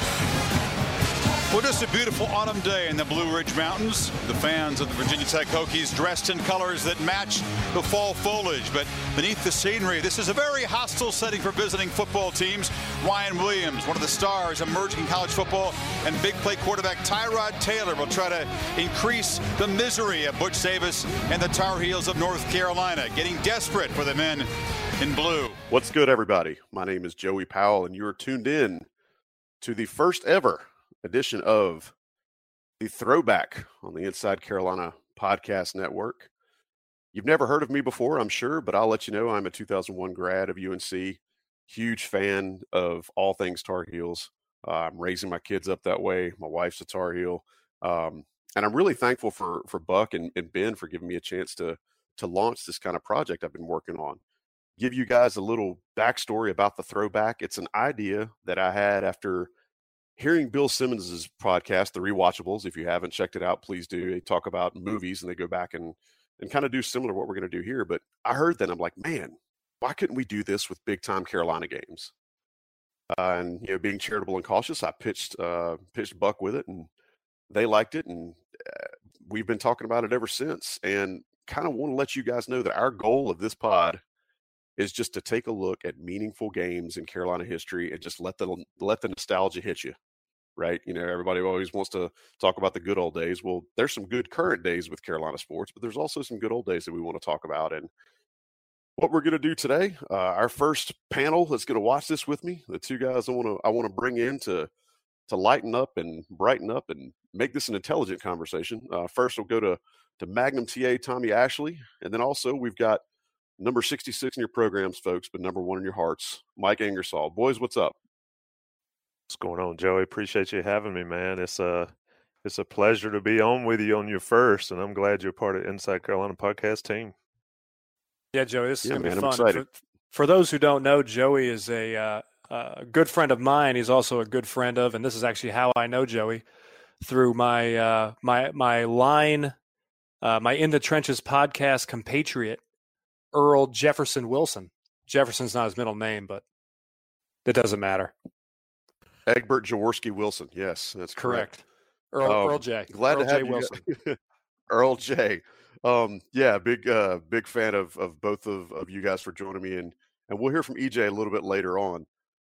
Well, just a beautiful autumn day in the Blue Ridge Mountains. The fans of the Virginia Tech Hokies dressed in colors that match the fall foliage. But beneath the scenery, this is a very hostile setting for visiting football teams. Ryan Williams, one of the stars emerging in college football, and big play quarterback Tyrod Taylor will try to increase the misery of Butch Davis and the Tar Heels of North Carolina, getting desperate for the men in blue. What's good, everybody? My name is Joey Powell, and you are tuned in to the first ever edition of the Throwback on the Inside Carolina Podcast Network. You've never heard of me before, I'm sure, but I'll let you know I'm a 2001 grad of UNC, huge fan of all things Tar Heels. Uh, I'm raising my kids up that way. My wife's a Tar Heel. Um, and I'm really thankful for for Buck and, and Ben for giving me a chance to to launch this kind of project I've been working on. Give you guys a little backstory about the throwback. It's an idea that I had after hearing Bill Simmons's podcast, The Rewatchables. If you haven't checked it out, please do. They talk about movies and they go back and and kind of do similar to what we're going to do here. But I heard that I'm like, man, why couldn't we do this with big time Carolina games? Uh, and you know, being charitable and cautious, I pitched uh, pitched Buck with it, and they liked it, and uh, we've been talking about it ever since. And kind of want to let you guys know that our goal of this pod is just to take a look at meaningful games in Carolina history and just let the let the nostalgia hit you right? You know, everybody always wants to talk about the good old days. Well, there's some good current days with Carolina sports, but there's also some good old days that we want to talk about. And what we're going to do today, uh, our first panel that's going to watch this with me, the two guys I want to I want to bring in to to lighten up and brighten up and make this an intelligent conversation. Uh, first, we'll go to to Magnum TA Tommy Ashley, and then also we've got number 66 in your programs, folks, but number one in your hearts, Mike Ingersoll. Boys, what's up? What's going on, Joey? Appreciate you having me, man. It's a it's a pleasure to be on with you on your first, and I'm glad you're part of Inside Carolina podcast team. Yeah, Joey, this is yeah, gonna man, be fun. For, for, those who don't know, Joey is a uh, a good friend of mine. He's also a good friend of, and this is actually how I know Joey through my uh, my my line, uh, my in the trenches podcast compatriot, Earl Jefferson Wilson. Jefferson's not his middle name, but it doesn't matter. Egbert Jaworski Wilson. Yes, that's correct. correct. Earl, um, Earl J. Glad Earl to have J. you. Wilson. Earl J. Um, yeah, big uh, big fan of of both of, of you guys for joining me, and and we'll hear from EJ a little bit later on.